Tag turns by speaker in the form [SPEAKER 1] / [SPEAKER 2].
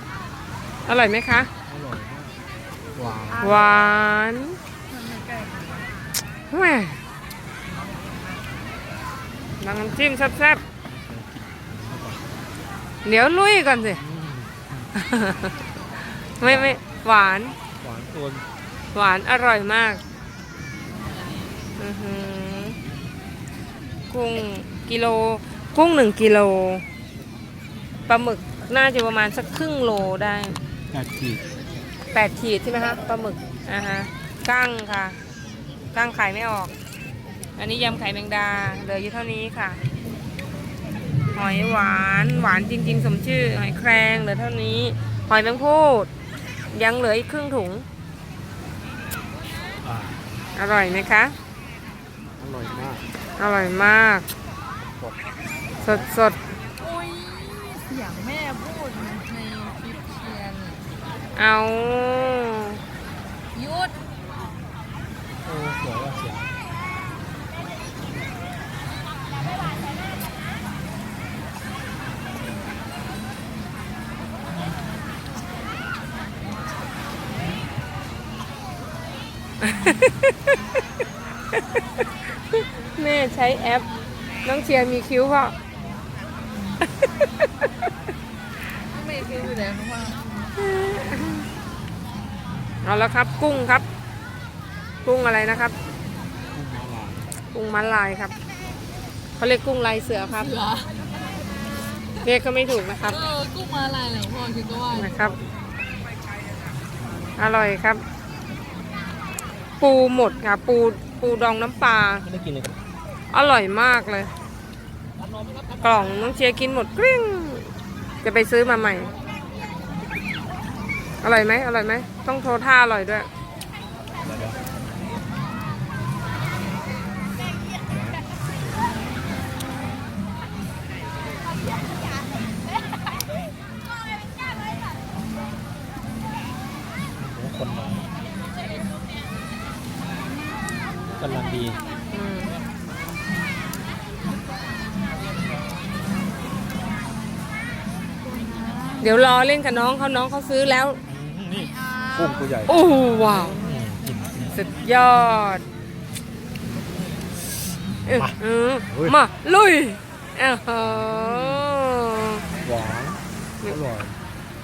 [SPEAKER 1] อร่อยไหมคะ
[SPEAKER 2] อร่อยมากหวาน
[SPEAKER 1] หวานแหม่น้ำจิ้มแซ่บๆเดี๋ยวลุยก่อนสิ
[SPEAKER 2] อืม
[SPEAKER 1] ไม่ไม่หวาน
[SPEAKER 2] หวานโอน
[SPEAKER 1] หวานอร่อยมากอือหือกุ้งกิโล กุ้งหนึ่งกิโล ปลาหมึกน่าจะประมาณสักครึ่งโลได้
[SPEAKER 2] แปดขีด
[SPEAKER 1] แปดขีดใช่ไหมคะปลาหมึกอ่าฮะกั้งค่ะกั้งขายไม่ออก อันนี้ยำไข่แมงดาเหลืออยู่เท่านี้ค่ะ หอยหวานหวานจริง ๆ สมชื่อ หอยแครงเหลือเท่านี้ หอยแมงพูดยังเหลืออีกครึ่งถุง
[SPEAKER 2] อ่า
[SPEAKER 1] อร่อยไหมคะ
[SPEAKER 2] อร่อยมาก
[SPEAKER 1] อร่อยมาก
[SPEAKER 2] สด
[SPEAKER 1] สดสด
[SPEAKER 3] โอ้ยเสียงแม่พูดในคลิปเชียน
[SPEAKER 1] ๆ เอา
[SPEAKER 3] หยุด
[SPEAKER 2] โอ้สวยว่ะเสียง
[SPEAKER 1] แม่ใช้แอป น้องเชียร์มีคิ้วเปล่ะ
[SPEAKER 3] ไม่คิดอยู่แล้วเพราะว่า
[SPEAKER 1] เอาแล้วครับ กุ้งครับ กุ้งอะไรนะครับ
[SPEAKER 2] กุ้งมาลาย
[SPEAKER 1] กุ้งมัลลายครับเขาเรียกกุ้งลายเสือครับ
[SPEAKER 3] เสือ
[SPEAKER 1] เรียกก็ไม่ถูกนะครับ
[SPEAKER 3] เออกุ้งมาอะไรเหรอพ่อคิดก็ว่าอยู่
[SPEAKER 1] นะครับ อร่อยครับ ปูหมดค่ะ ปูปูดองน้ำปลา
[SPEAKER 2] ไม่ได้กินเลยครับ
[SPEAKER 1] อร่อยมากเลย กล่องน้องเชียร์กินหมดกริ้งจะไปซื้อมาใหม่ อร่อยไหมอร่อยไหมต้องโทรท่าอร่อยด้วย
[SPEAKER 2] เดี๋ยวเดี๋ยวโอ้คนน้อยกำลังดี
[SPEAKER 1] อืมเดี๋ยวรอเล่นกับน้องเขาน้องเขาซื้อแล้ว
[SPEAKER 2] นี่กุ้งตัวใหญ่
[SPEAKER 1] โอ้ว้าว
[SPEAKER 2] อืมกิน
[SPEAKER 1] สุดยอดเออ
[SPEAKER 2] มา
[SPEAKER 1] เออ
[SPEAKER 2] เฮ้ย
[SPEAKER 1] มาลุยเออ
[SPEAKER 2] หวานอร่อย